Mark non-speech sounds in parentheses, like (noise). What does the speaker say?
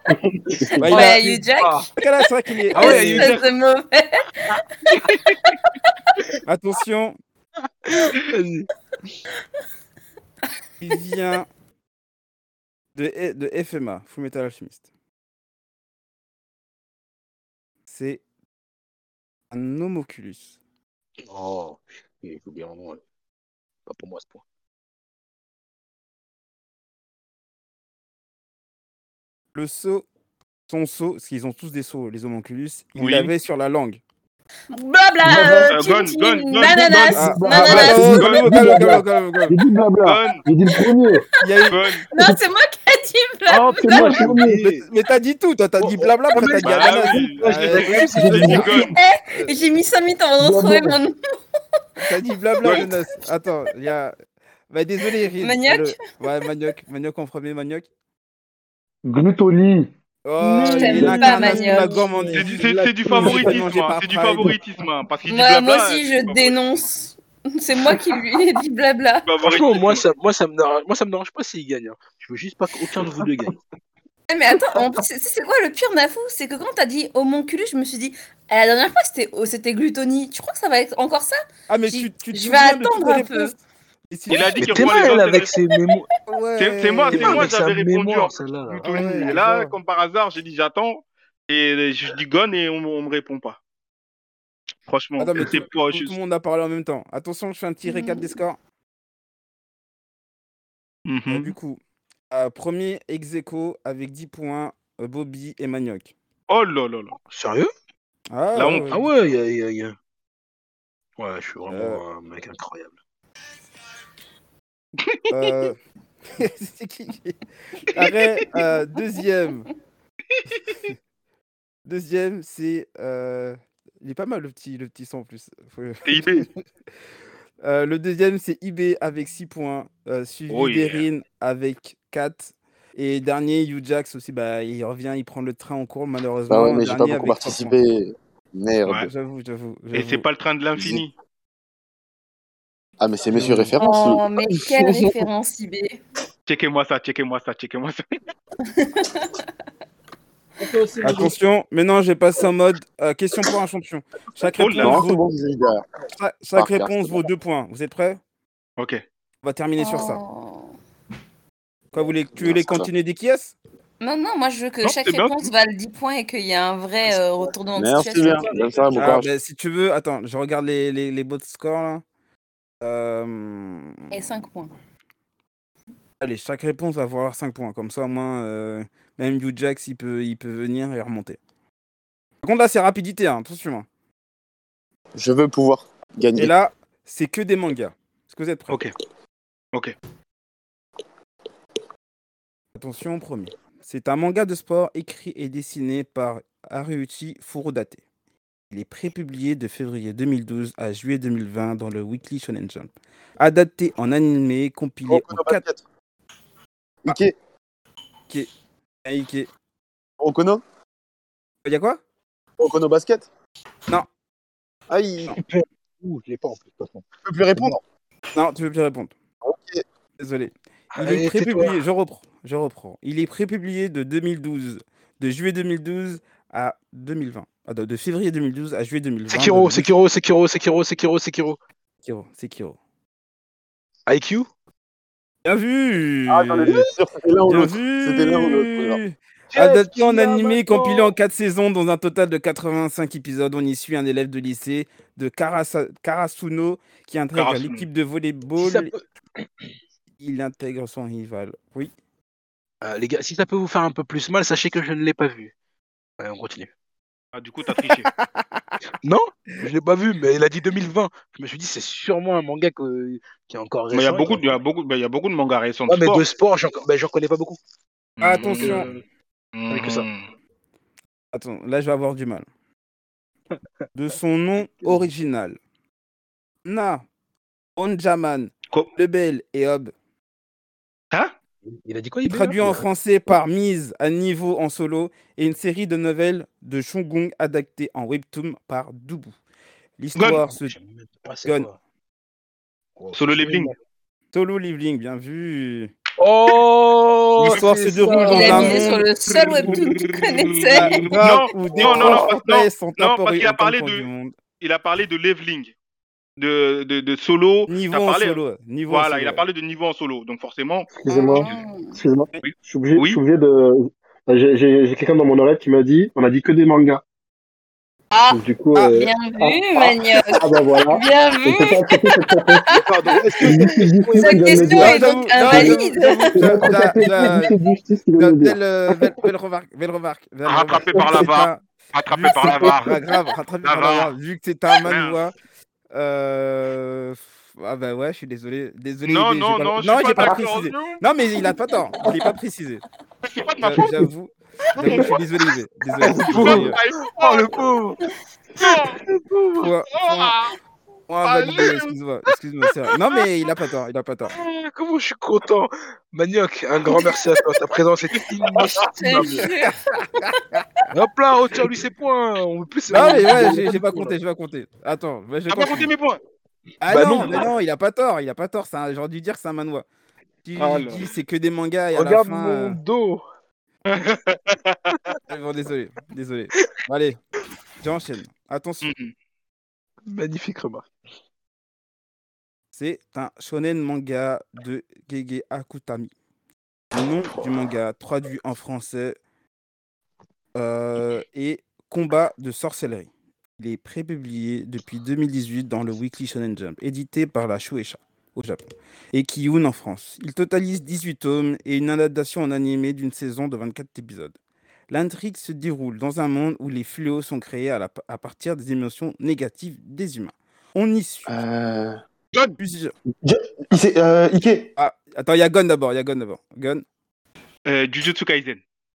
Ouais, il Ouais, a- you Jack. Ah. Parce que là, c'est vrai qu'il est. Ah ouais, Espèce (laughs) de mauvais. Attention, Vas-y. il vient de, de FMA, Full Metal Alchemist. C'est un homoculus. Oh, j'ai oublié un nom. Pas pour moi ce point. Le saut, son saut, parce qu'ils ont tous des sauts, les homoculus, il Oui. l'avait sur la langue. Blabla. Euh, tchin, gone, tchin, gone, gone, Nananas. Ah, non, ah, Nananas. non, oh, non, calme, non, calme, non, calme, calme, calme. J'ai dit blabla. Bonne, J'ai dit (laughs) le premier. Il y a eu- bonne. Non, c'est moi qui ai dit blabla. Oh, c'est moi, j'ai Mais, oublié. mais t'as dit tout, toi, t'as Oh, dit oh, blabla, après t'as Ah, dit Bah ananas. oui. Euh, J'ai mis 5 minutes avant de retrouver mon nom. T'as dit blabla, Ouais. ananas. Attends, il y a. Bah, désolé, Erin. Manioc Le- Ouais, manioc. Manioc en premier, manioc. Glutonie. Oh, Je il t'aime est pas, l'incarnation de la Manioc. gourmandise. C'est du, c'est- c'est du J'ai pas mangé favoritisme, par hein, c'est du pride. favoritisme, hein, parce qu'il dit Bah, Moi, blabla, moi aussi, c'est du je favoritisme. dénonce. C'est moi qui lui ai dit blabla. Tu vas avoir une- Franchement, moi ça, moi, ça me dérange, moi, ça me dérange pas s'il gagne. hein. Je veux juste pas qu'aucun de vous deux gagne. Eh, Mais attends, en plus, c'est c'est quoi le pire, Nafou C'est que quand t'as dit homonculus, je me suis dit, à la dernière fois c'était oh, c'était glutonie. Tu crois que ça va être encore ça Ah, mais J'y- tu, tu te je vais souviens de toutes attendre les un peu. réponses Et si- Il a dit Mais qu'il t'es revoit les mal intérêts. avec ses mémoires. Ouais. C'est- c'est moi, T'es c'est mal moi, avec sa j'avais répondu en- mémoire, celle-là. là. Plutôt nul. ouais, et là, d'accord. comme par hasard, j'ai dit j'attends et je dis gonne et on, on me répond pas. Franchement, Attends, mais c'est tout, pas tout- juste. tout le monde a parlé en même temps. Attention, je fais un petit récap Mhm. des scores. Euh, Mhm. du coup, euh, premier ex aequo avec 10 points, euh, Bobby et Manioc. Oh là là là. Sérieux Ah, La ouais, honte. ouais. Ah ouais, y a, y a- y a- Ouais, je suis vraiment un mec incroyable. Euh, (laughs) c'est qui qui- Arrête, euh, deuxième. deuxième, c'est. euh, Il est pas mal le petit, le petit son en plus. Faut- TIB. Euh, le deuxième, c'est IB avec 6 points, euh, suivi Oh yeah. d'Erin avec 4. Et dernier, Ujax aussi, bah, il revient, il prend le train en cours, malheureusement. Ah ouais, mais j'ai pas dernier beaucoup avec trois points. participé. Merde. Ouais. J'avoue, j'avoue. Et c'est j'avoue. pas le train de l'infini. Ah, mais c'est monsieur référence. Oh, mais quelle référence, IB. Checkez-moi ça, checkez-moi ça, checkez-moi ça. Attention, maintenant j'ai passé en mode euh, question pour un champion. Chaque Oh là Non, réponse, c'est vaut, bon, vous avez gagné. cha- chaque Parfait, réponse c'est vaut 2 points. Vous êtes prêts Ok. On va terminer sur ça. Oh. Quoi, vous voulez, tu Non, voulais c'est ça. continuer des quiesses Non, non, moi je veux que Non, chaque c'est bien. réponse vaille 10 points et qu'il y a un vrai euh, retournement de Merci situation. bien. Bonne soirée, bon Ah, courage. ben, Si tu veux, attends, je regarde les, les, les beaux scores là. Euh, Et 5 points. Allez, chaque réponse va valoir 5 points. Comme ça, au moins, euh, même Ujax, il peut, il peut venir et remonter. Par contre, là, c'est rapidité, hein, attention. hein. Je veux pouvoir Et gagner. là, c'est que des mangas. Est-ce que vous êtes prêts Ok. Ok. Attention, premier. C'est un manga de sport écrit et dessiné par Haruichi Furudate. Il est prépublié de février 2012 à juillet 2020 dans le Weekly Shonen Jump. Adapté en animé, Oh, compilé en 4 Basket. Ike, Ah, Il Ah. Okono y a quoi Okono Basket Non. Ah, il ne Ouh, je l'ai pas en plus. de toute façon. peut plus répondre. Non, tu veux plus répondre. Ok. Désolé. Ah, Il Allez, est tais-toi. prépublié, je reprends, je reprends. Il est prépublié de 2012, de juillet 2012 à 2020. Ah, de, de février 2012 à juillet 2020. Sekiro, dans le Sekiro, Sekiro, Sekiro, Sekiro, Sekiro. Sekiro, Sekiro. IQ Bien vu Ah, j'en étais sûr, c'était l'un ou Bien l'autre. C'était l'un ou l'autre, c'est vu Adapté Ah, en animé, compilé en 4 saisons dans un total de 85 épisodes, on y suit un élève de lycée de Karasa- Karasuno qui intègre Karasuno. l'équipe de Si ça volleyball. peut- Il intègre son rival. Oui. Euh, les gars, si ça peut vous faire un peu plus mal, sachez que je ne l'ai pas vu. Ouais, on continue. Ah, du coup, t'as triché. Non, je l'ai pas vu, mais il a dit 2020. Je me suis dit, c'est sûrement un manga que- qui est encore récent. Mais il y a beaucoup, de- il y a beaucoup, ben, il y a beaucoup de mangas récents. de Ouais, mais sport. de sport, j'en ben, j'en connais pas beaucoup. Mhm. Attention. Euh, Mhm. que ça. Attends, là je vais avoir du mal. De son nom original. Na, Onjaman, Co- Lebel et Hob. Hein Il a dit quoi il Traduit en français par Mise à niveau en solo et une série de nouvelles de Shungung adaptées en webtoon par Dubu. L'histoire se Gun. Oh, Solo leveling. solo leveling, bien vu. Oh L'histoire c'est se déroule ça. dans Il un a misé monde sur le seul webtoon qu'il connaissait. à grave Non, où des non, non, non, forces parce- non, anglaises sont non, parce apparues qu'il a aux parlé confins de- du monde. Il a parlé de leveling, de, de, de solo. Niveau T'as en parlé- solo. Niveau en Voilà, solo. il a parlé de niveau en solo. Donc forcément, Ah, Excusez-moi. Excusez-moi. Oui. Je suis obligé, Oui. je suis obligé de. Bah, J'ai- J'ai j'ai quelqu'un dans mon oreille qui m'a dit on a dit que des mangas. Ah, Donc, du coup. Ah, euh, bien vu, ah. Manioc. ah (laughs) bah voilà. Bien Je vu. ne pas accepter cette réponse. Pardon, est-ce que C'est Justice Dixon qui Sa vient de me question dire. est Non, donc j'avoue, invalide. j'avoue, C'est j'avoue, notre la- (laughs) la- capitaine Justice Dixon qui vient de me dire. Belle, euh, belle, belle remarque, belle remarque. belle remarque. Rattrapé par la C'est VAR. un- attrapé vu par que la c'est- barre. bah, grave, rattrapé La par la VAR. VAR. Vu que c'est un Mince. manoir. Euh... Ah bah ouais, je suis désolé. Désolé. Non, Ibé, j'ai non, pas- non, je non, suis j'ai pas pas d'accord. précisé. Non, mais il a pas tort. Il est pas (laughs) précisé. C'est pas de ma Euh, faute. J'avoue. J'avoue, je suis désolé. Ibé. (laughs) Désolé. Non, désolé. Oh le pauvre Point- point- Ah, point validé, Excuse-moi. Excuse-moi. c'est vrai. Non, mais il a pas tort. Il a pas tort. Ah, Comment je suis content Manioc, un grand merci à toi, ta présence est Je inestimable. jure. Hop là, retire-lui ses points, on veut plus... Non, mais ouais, j'ai- j'ai pas compté. J'ai pas compté. Attends, bah, je T'as pas compte. compté mes points. Ah Bah non, non. mais non, il a pas tort, il a pas tort. c'est un- J'aurais dû dire que c'est un manoir. Si Ah je là. dis c'est que des mangas et à Regarde la fin. mon euh, dos. ah, bon, désolé, désolé. Bon, allez, j'enchaîne. Attention, Mhm. Magnifique remarque. c'est un shonen manga de Gege Akutami. Le nom du manga traduit en français euh, est Combat de sorcellerie. Il est prépublié depuis 2018 dans le Weekly Shonen Jump, édité par la Shueisha au Japon et Kiyun en France. Il totalise 18 tomes et une adaptation en animé d'une saison de 24 épisodes. L'intrigue se déroule dans un monde où les fléaux sont créés à, la- à partir des émotions négatives des humains. On y suit Euh... plusieurs... Il s'est- euh, Ike Ah, attends, il y a Gon d'abord, il y a Gon d'abord. Gon. Euh, Jujutsu Kaisen.